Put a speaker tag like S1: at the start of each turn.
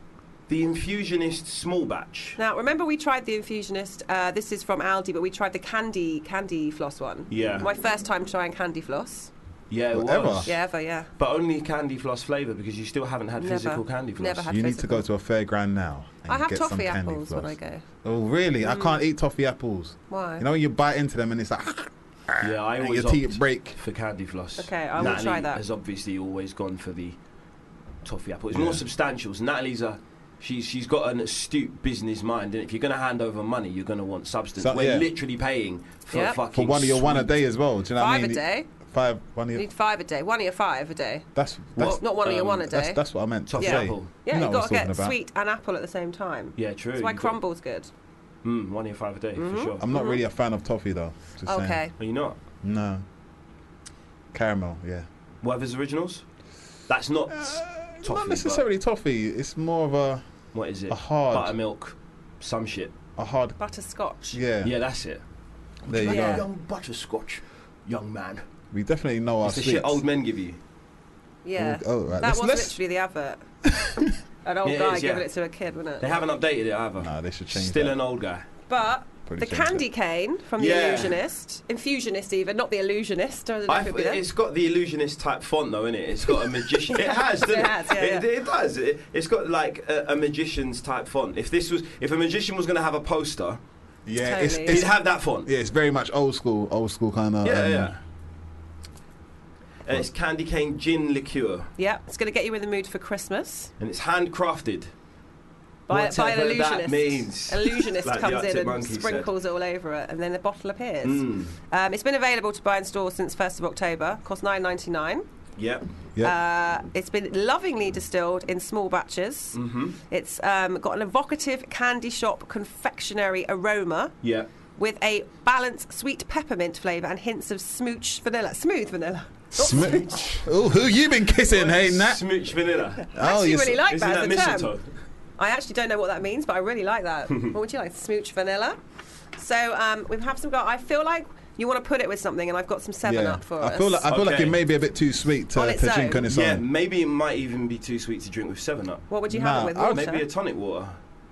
S1: the infusionist small batch.
S2: Now, remember we tried the infusionist. Uh, this is from Aldi, but we tried the candy candy floss one.
S1: Yeah.
S2: My first time trying candy floss.
S1: Yeah, it
S3: Whatever.
S1: was.
S2: Yeah, ever, yeah.
S1: But only candy floss flavour because you still haven't had
S2: Never.
S1: physical candy floss.
S2: Never had- That's
S3: You need to
S2: physical.
S3: go to a fairground now. And
S2: I have
S3: get some
S2: toffee
S3: candy
S2: apples when
S3: floss.
S2: I go.
S3: Oh really? I can't eat toffee apples.
S2: Why?
S3: You know when you bite into them and it's like
S1: Yeah, I
S3: and
S1: always
S3: your teeth
S1: opt
S3: break.
S1: for candy floss.
S2: Okay, I will
S1: Natalie
S2: try that.
S1: has obviously always gone for the toffee apple. It's
S3: Yeah.
S1: more substantial. So Natalie's a she's she's got an astute business mind, and if you're going to hand over money, you're going to want substance.
S3: So-
S1: We're
S3: yeah.
S1: literally paying for
S2: Yep.
S1: fucking
S3: For one of your one a
S1: sweet-
S3: day as well. Do you know
S2: Five
S3: what I mean?
S2: a day.
S3: Five one of
S2: You
S3: your.
S2: need five a day. One of your five a day.
S3: That's
S1: What?
S3: that's,
S2: Well, not one of your
S1: um,
S2: one a day.
S3: that's that's what I meant. to
S1: Toffee
S3: say.
S1: apple.
S2: yeah,
S3: You know
S2: you
S3: what I was
S2: got to get
S3: talking about.
S2: sweet and apple at the same time.
S1: Yeah, true.
S2: That's why Mm-hmm.
S1: You've got-
S2: crumble's good.
S1: Mm, one year five a day for sure.
S3: I'm not really a fan of toffee though. Just saying.
S2: Okay.
S1: Are you not?
S3: No. Caramel, yeah.
S1: Weathers originals? That's not s- toffee.
S3: Uh, not
S1: but
S3: necessarily toffee. It's more of a
S1: What is it?
S3: a hard-
S1: buttermilk, some shit.
S3: a hard.
S2: Butterscotch.
S3: Yeah.
S1: Yeah, that's it.
S3: There you
S2: Yeah.
S3: go.
S1: Young butterscotch, young man.
S3: We definitely know our
S1: It's the
S3: sweets.
S1: shit old men give you.
S2: Yeah.
S3: Oh, right.
S2: That
S3: Let's-
S2: was
S3: let's-
S2: literally the advert. An old
S1: Yeah, it
S2: guy
S1: is, yeah.
S2: giving it to a kid, wasn't
S1: They
S2: it?
S1: haven't updated it either.
S3: Nah, they should change
S1: Still
S3: that.
S1: an old guy.
S2: But
S3: Probably
S2: the
S3: changed
S2: candy
S3: it.
S2: cane from the
S1: Yeah.
S2: illusionist, infusionist even, not the illusionist. I don't know
S1: I,
S2: if it'd be there.
S1: it's got the illusionist type font though, innit? It's got a magician. It has, doesn't
S2: It has, yeah,
S1: it,
S2: yeah.
S1: it does. It, it's got like a, a magician's type font. If this was, if a magician was going to have a poster,
S3: Yeah, it's,
S2: Totally.
S3: it's
S1: he'd have that font.
S3: yeah, it's very much old school, old school um, kind of.
S1: yeah. yeah. And it's candy cane gin liqueur,
S2: Yeah, it's going to get you in the mood for Christmas.
S1: and it's handcrafted.
S2: By, by an
S1: Whatever
S2: illusionist.
S1: that means.
S2: An illusionist
S1: Like the
S2: comes
S1: Arctic
S2: in and
S1: Monkey said.
S2: sprinkles it all over it, and then the bottle appears.
S1: Mm.
S2: Um, it's been available to buy in stores since 1st of October, cost nine ninety nine.
S1: Yep.
S3: Yeah.
S2: Uh, it's been lovingly distilled in small batches. Mm-hmm. It's um, got an evocative candy shop confectionery aroma
S1: Yep.
S2: with a balanced sweet peppermint flavour and hints of smooch vanilla. Smooth vanilla.
S3: Smooch. Oh, who you been kissing? Hey, Nat.
S1: Smooch vanilla.
S3: Oh,
S2: actually
S3: you
S2: really
S3: s-
S2: like
S1: Isn't
S2: that
S1: that
S2: as a term.
S1: mistletoe?
S2: I actually don't know what that means, but I really like that. what would you like? Smooch vanilla. So um, we have some. Go- I feel like you want to put it with something, and I've got some Seven
S3: Yeah.
S2: Up for
S3: I
S2: us.
S3: feel like I feel like
S1: Okay.
S3: it may be a bit too sweet
S2: On
S3: to,
S2: its
S3: to drink
S2: own.
S3: on its
S1: Yeah,
S3: own.
S1: maybe it might even be too sweet to drink with Seven Up.
S2: what would you
S3: Nah,
S2: have it with?
S3: I
S2: Water?
S3: would-
S1: Maybe a tonic water.